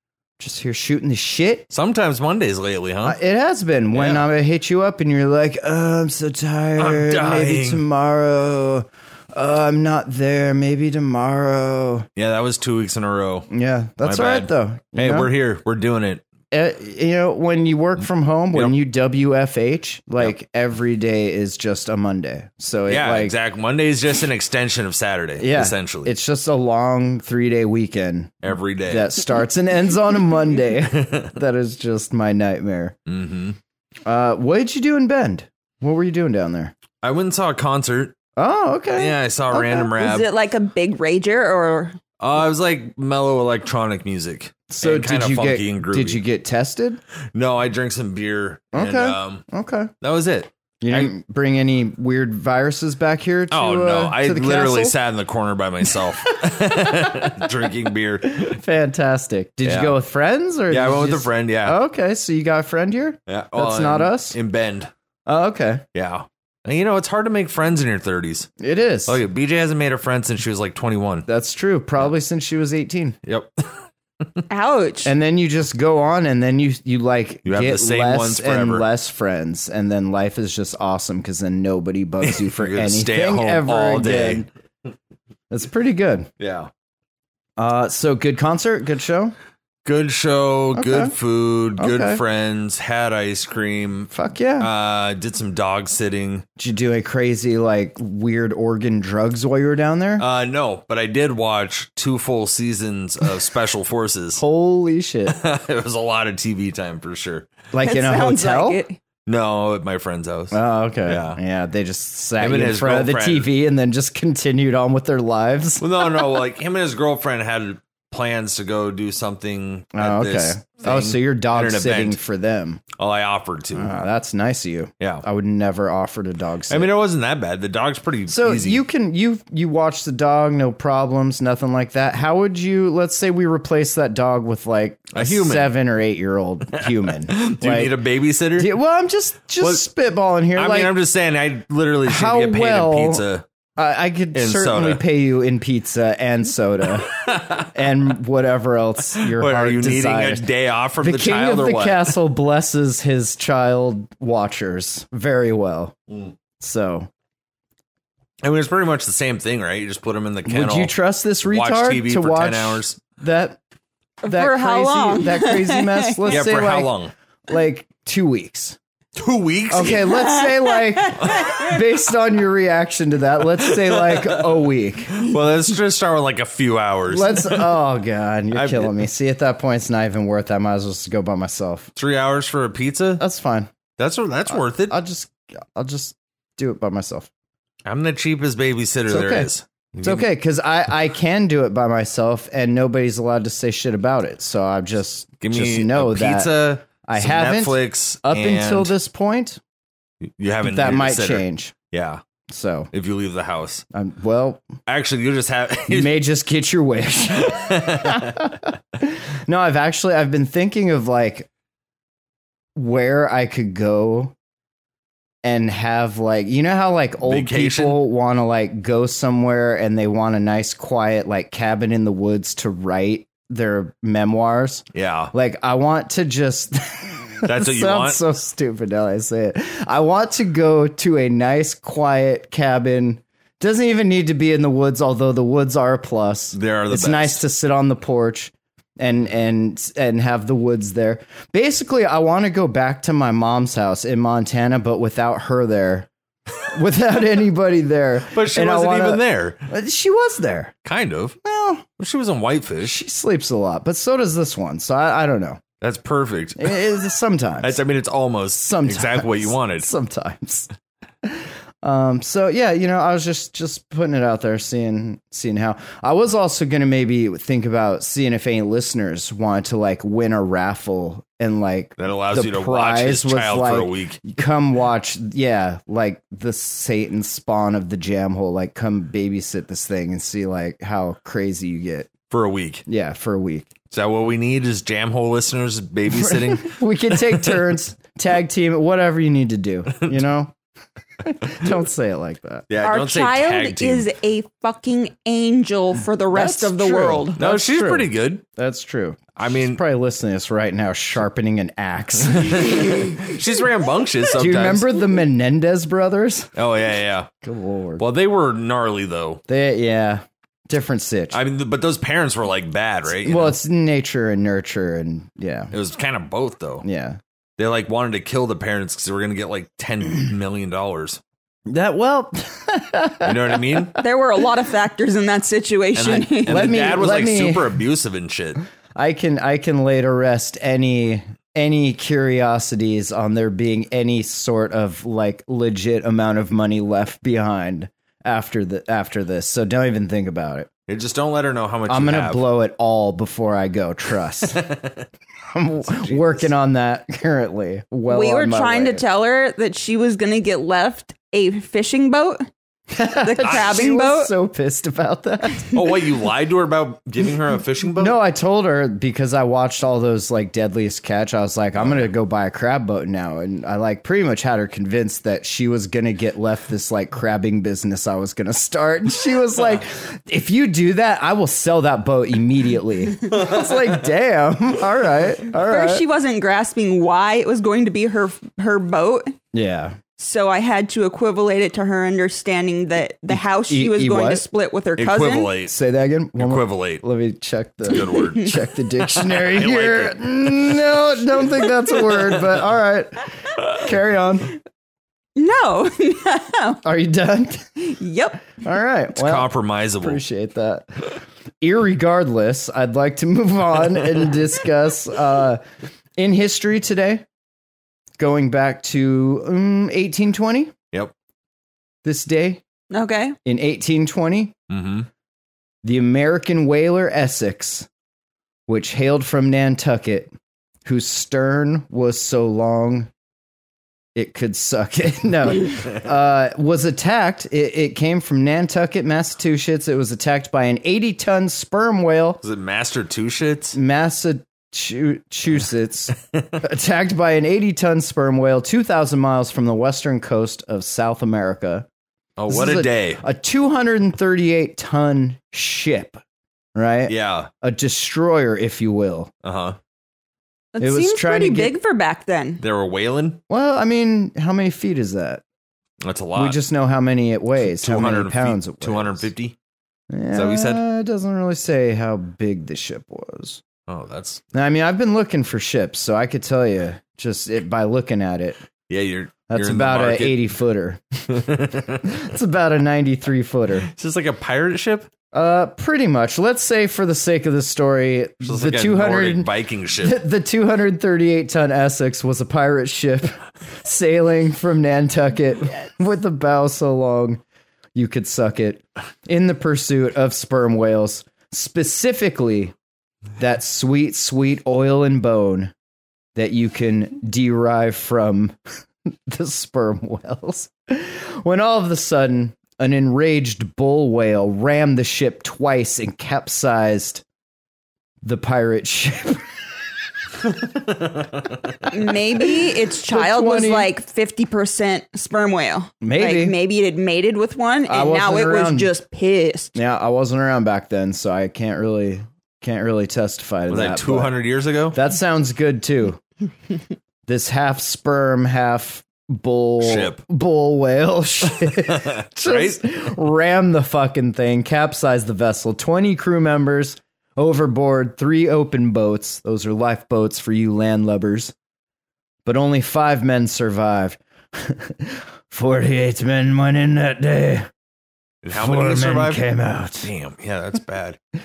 Just here shooting the shit. Sometimes Mondays lately, huh? Uh, It has been when Yeah. I hit you up and you're like, oh, I'm so tired. Maybe dying." tomorrow. Uh, I'm not there. Maybe tomorrow. yeah, that was two weeks in a row. Yeah, that's My all right bad. though. You Hey, know? we're here. We're doing it. Uh, you know when you work from home, when Yep. you WFH, like every day is just a Monday. So it, Yeah, like, exactly. Monday is just an extension of Saturday, Yeah, essentially. it's just a long three day weekend every day. that starts and ends on a Monday. that is just my nightmare. hmm Uh, what did you do in Bend? What were you doing down there? I went and saw a concert. Oh, okay. Yeah, I saw Okay. Random Rap. Is it like a big rager or uh, it was like mellow electronic music. So and did kinda you funky get and groovy. did you get tested? No, I drank some beer. And, Okay. um, Okay. that was it. You I- didn't bring any weird viruses back here. To, Oh no! uh, I to the literally castle? sat in the corner by myself, drinking beer. Fantastic. Did you Yeah. go with friends or? Yeah, I did you went with a just- friend. Yeah, Okay, so you got a friend here? yeah. that's not in- us? in Bend. Oh, okay. Yeah, and you know it's hard to make friends in your thirties. It is. Oh yeah, BJ hasn't made a friend since she was like twenty-one. That's true. Probably since she was 18. Yep. ouch? And then you just go on and then you you like You have get the same less ones and forever. less friends and then life is just awesome cuz then nobody bugs you for You're gonna anything stay at home ever all day. again. That's pretty good. Yeah. Uh so good concert, good show. Good show. Good Okay. food. Good Okay. friends. Had ice cream. Fuck yeah. Uh, did some dog sitting. Did you do a crazy like weird organ drugs while you were down there? Uh, no, but I did watch two full seasons of Special Forces. Holy shit. it was a lot of TV time for sure. Like That in a sounds hotel? like it. No, at my friend's house. Oh, okay. Yeah. they just sat Him you and in his front of the girlfriend. TV and then just continued on with their lives. Well, no, no. Like him and his girlfriend had plans to go do something. at Oh, okay. This Oh, thing. so you're dog at an sitting event. for them. Well, I offered to. Ah, that's nice of you. yeah. I would never offer to dog sit. I mean, it wasn't that bad. The dog's pretty so easy. you can you you watch the dog, no problems, nothing like that. How would you? Let's say we replace that dog with like A human. seven or eight year old human. do you need a babysitter? well, I'm just just Well, spitballing here. I like, mean, I'm just saying. I literally should how get paid well a pizza. I, I could And certainly soda. pay you in pizza and soda and whatever else your What, heart are you desires. needing a day off from the, the, king child of or the what? castle blesses his child watchers very well. Mm. So, I mean, it's pretty much the same thing, right? You just put them in the kennel. would you trust this retard watch TV to for watch ten hours? that? That For crazy, how long? That crazy mess. Let's yeah, say for like, how long? Like two weeks. Two weeks. Okay, let's say like based on your reaction to that, let's say like a week. Well, let's just start with like a few hours. Let's. Oh god, you're I've- killing me. See, at that point, it's not even worth. it. I might as well just go by myself. Three hours for a pizza? That's fine. That's uh, that's worth it. I'll just. I'll just do it by myself. I'm the cheapest babysitter It's there okay. is. It's okay because I I can do it by myself and nobody's allowed to say shit about it. So I just Give me just know a that pizza. I some haven't Netflix up and until this point You haven't. that needed a might sitter. change. Yeah, So if you leave the house. um, well, Actually, you just have. you may just get your wish. no, I've actually I've been thinking of like where I could go and have like you know how like old Vacation? people want to like go somewhere and they want a nice quiet like cabin in the woods to write their memoirs. yeah, Like I want to just That's what you sounds want? So stupid now that I say it. I want to go to a nice quiet cabin. Doesn't even need to be in the woods, although the woods are a plus. They are the it's best. nice to sit on the porch and and and have the woods there. Basically, I want to go back to my mom's house in Montana, but without her there. Without anybody there. but she And I wasn't wanna- even there. Uh, She was there. Kind of. Well, She was in Whitefish. she sleeps a lot, but so does this one. So I, I don't know. That's perfect. It- it's sometimes. That's, I mean, it's almost sometimes exactly what you wanted. Sometimes. um. So yeah, you know, I was just just putting it out there, seeing seeing how. I was also gonna maybe think about seeing if any listeners want to like win a raffle and like That allows the you to watch his prize was child for a like- week. come watch. Yeah, like the Satan spawn of the jam hole. Like come babysit this thing and see like how crazy you get. For a week. Yeah, for a week. Is that what we need? Is jam hole listeners babysitting? we can take turns, tag team, whatever you need to do. You know, don't say it like that. yeah, Our don't say tag child team. is a fucking angel for the rest That's of the true. world. no, That's she's true. pretty good. That's true. I mean, Probably listening to us right now, sharpening an axe. Do she's rambunctious. Sometimes. you remember the Menendez brothers? Oh yeah, yeah. Good lord. Well, they were gnarly though. They, yeah, different sitch. I mean, th- but those parents were like bad, right? You well, know? it's nature and nurture, and yeah, it was kind of both though. yeah. They like wanted to kill the parents because they were gonna get like ten million dollars. That well. You know what I mean? There were a lot of factors in that And, situation. like, and Let the me- dad was let like me- super abusive and shit. I can I can lay to rest any any curiosities on there being any sort of like legit amount of money left behind after the after this. So don't even think about it. They just don't let her know how much. I'm you gonna have. blow it all before I go. Trust. I'm working on that currently. Well, we on were my trying way. to tell her that she was going to get left a fishing boat, the She crabbing was boat. So pissed about that. Oh wait, you lied to her about giving her a fishing boat? No, I told her because I watched all those like Deadliest Catch. I was like, I'm gonna go buy a crab boat now, and I like pretty much had her convinced that she was gonna get left this like crabbing business I was gonna start. And she was like, If you do that, I will sell that boat immediately. I was like, Damn, all right, all First, right, she wasn't grasping why it was going to be her her boat. yeah. So I had to equivalate it to her understanding that the house she e- was e going to what? split with her cousin. Equivalate. Say that again. One more- Equivalate. Let me check the Good word. check the dictionary like here. it. no, don't think that's a word, but all right. Carry on. No. Are you done? yep. All right. well, Compromisable. Appreciate that. Irregardless, I'd like to move on and discuss uh, in history today, going back to um, 1820. Yep. This day Okay. in 1820, Mm-hmm. the American whaler Essex, which hailed from Nantucket, whose stern was so long it could suck it. No, uh, was attacked. It, it came from Nantucket, Massachusetts. It was attacked by an 80 ton sperm whale, Was it Master Two Shits? Massachusetts, attacked by an 80 ton sperm whale 2,000 miles from the western coast of South America. Oh, This what is a, day. A 238 ton ship, right? yeah. A destroyer, if you will. Uh huh. That It was seems trying to pretty get- big for back then. They were whaling. Well, I mean, how many feet is that? That's a lot. We just know how many it weighs, how many pounds it weighs. 250. Yeah, that what you said? It doesn't really say how big the ship was. Oh, that's Now, I mean, I've been looking for ships, so I could tell you just it, by looking at it. yeah. You're That's you're in the about a market. 80 footer. it's It's about a 93 footer. just like a pirate ship. Uh, pretty much. Let's say, for the sake of the story, It's just the like two a Nordic hundred Viking ship. the two hundred thirty eight ton Essex was a pirate ship sailing from Nantucket with a bow so long you could suck it in the pursuit of sperm whales, specifically that sweet, sweet oil and bone that you can derive from the sperm whales. When all of a sudden, an enraged bull whale rammed the ship twice and capsized the pirate ship. Maybe its child was 20 like 50% sperm whale. Maybe. Like maybe it had mated with one I and now it wasn't was around. just pissed. yeah, I wasn't around back then, so I can't really can't really testify to Was that but 200 years ago? That sounds good too. this half sperm, half bull Ship. bull whale ship. right? Just ram the fucking thing, capsize the vessel. 20 crew members overboard, three open boats. Those are lifeboats for you landlubbers. But only five men survived. 48 men went in that day. And how Four many men survived? came out. Damn. Yeah, that's bad.